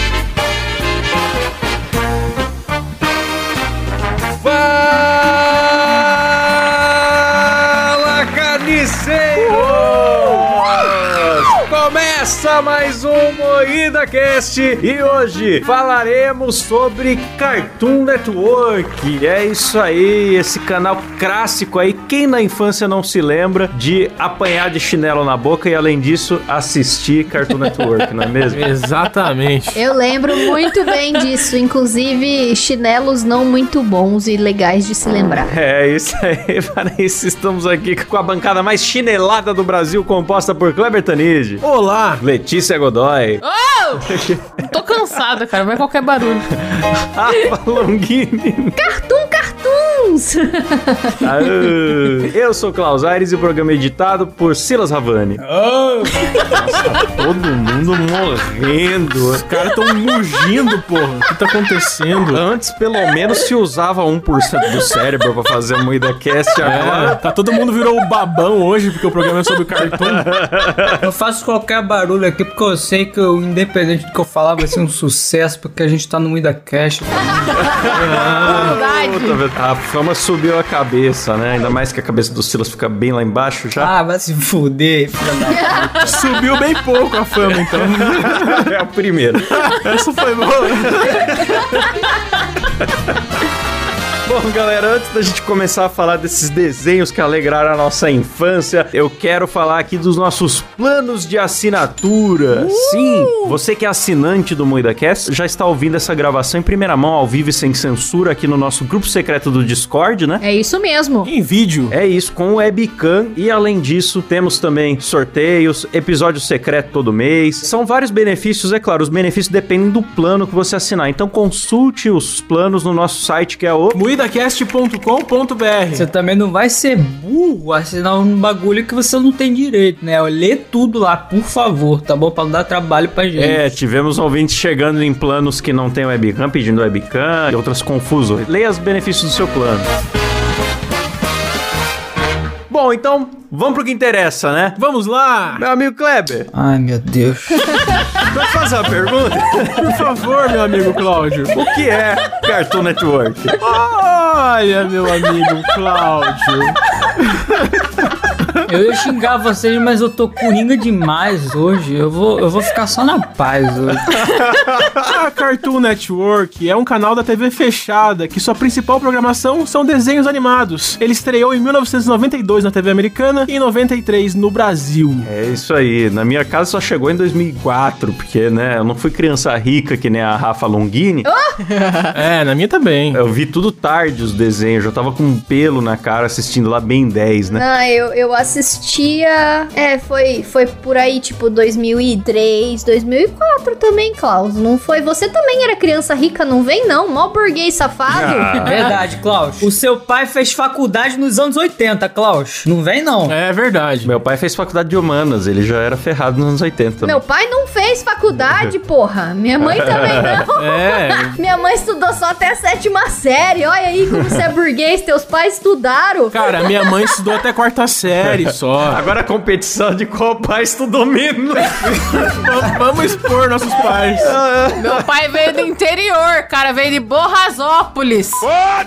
Fala, carniceiros! Começa mais um Moída Cast e hoje falaremos sobre Cartoon Network. É isso aí, esse canal clássico aí. Quem na infância não se lembra de apanhar de chinelo na boca e além disso assistir Cartoon Network, não é mesmo? Exatamente. Eu lembro muito bem disso, inclusive chinelos não muito bons e legais de se lembrar. É isso aí, para isso estamos aqui com a bancada mais chinelada do Brasil, composta por Kleber Tanid, Olá! Letícia Godoy, Tô cansada, cara. Vai qualquer barulho. Rafa Longini. Cartoon Cartoons! Ah, Eu sou Klaus Aires e o programa é editado por Silas Havani. Todo mundo morrendo. Os caras tão mugindo, porra. O que tá acontecendo? Antes, pelo menos, se usava 1% do cérebro pra fazer a moída cast É, agora. tá todo mundo virou o babão hoje, porque o programa é sobre cartoon. Eu faço qualquer barulho aqui porque eu sei que eu, independente do que eu falar, vai ser um sucesso, porque a gente tá no Muida Cash. Puta, velho. a fama subiu a cabeça, né? Ainda mais que a cabeça do Silas fica bem lá embaixo já. Ah, vai se fuder, filha da Subiu bem pouco a fama, então. É a primeira. Essa foi boa. Bom, galera, antes da gente começar a falar desses desenhos que alegraram a nossa infância, eu quero falar aqui dos nossos planos de assinatura. Uh! Sim, você que é assinante do MoidaCast já está ouvindo essa gravação em primeira mão, ao vivo e sem censura, aqui no nosso grupo secreto do Discord, né? É isso mesmo. Em vídeo. É isso, com o webcam. E além disso, temos também sorteios, episódio secreto todo mês. São vários benefícios, é claro. Os benefícios dependem do plano que você assinar. Então consulte os planos no nosso site, que é o Você Muidacast.com.br também não vai ser burro assinar um bagulho que você não tem direito, né? Lê tudo lá, por favor, tá bom? Pra não dar trabalho pra gente. É, tivemos ouvintes chegando em planos que não tem webcam, pedindo webcam e outras confusões. Leia os benefícios do seu plano. Bom, então vamos pro que interessa, né? Vamos lá! Meu amigo Kleber, Ai, meu Deus. vou te fazer uma pergunta. Por favor, meu amigo Cláudio. O que é Cartoon Network? Olha, meu amigo Cláudio. Eu ia xingar vocês, mas eu tô coringa demais hoje. Eu vou, eu vou ficar só na paz hoje. A Cartoon Network é um canal da TV fechada que sua principal programação são desenhos animados. Ele estreou em 1992 na TV americana e em 93 no Brasil. É isso aí. Na minha casa só chegou em 2004, porque, né, eu não fui criança rica que nem a Rafa Longini. É, na minha também. Eu vi tudo tarde os desenhos, eu tava com um pelo na cara assistindo lá bem 10, né? Não, Ah, eu, eu assistia. É, foi, foi por aí, tipo, 2003, 2004 também, Klaus. Não foi? Você também era criança rica, não vem, não? Mó burguês safado. Verdade, Klaus. O seu pai fez faculdade nos anos 80, Klaus. Não vem, não. É verdade. Meu pai fez faculdade de humanas, ele já era ferrado nos anos né? 80. também. Meu pai não fez faculdade, porra. Minha mãe também não. É. Minha mãe estudou só até a sétima série. Olha aí como você é burguês, teus pais estudaram. Cara, minha mãe estudou até quarta série só. Agora a competição de qual pai estudou menos. Vamos- Então, Vamos expor nossos pais. Meu pai veio do interior, cara, veio de Borrasópolis.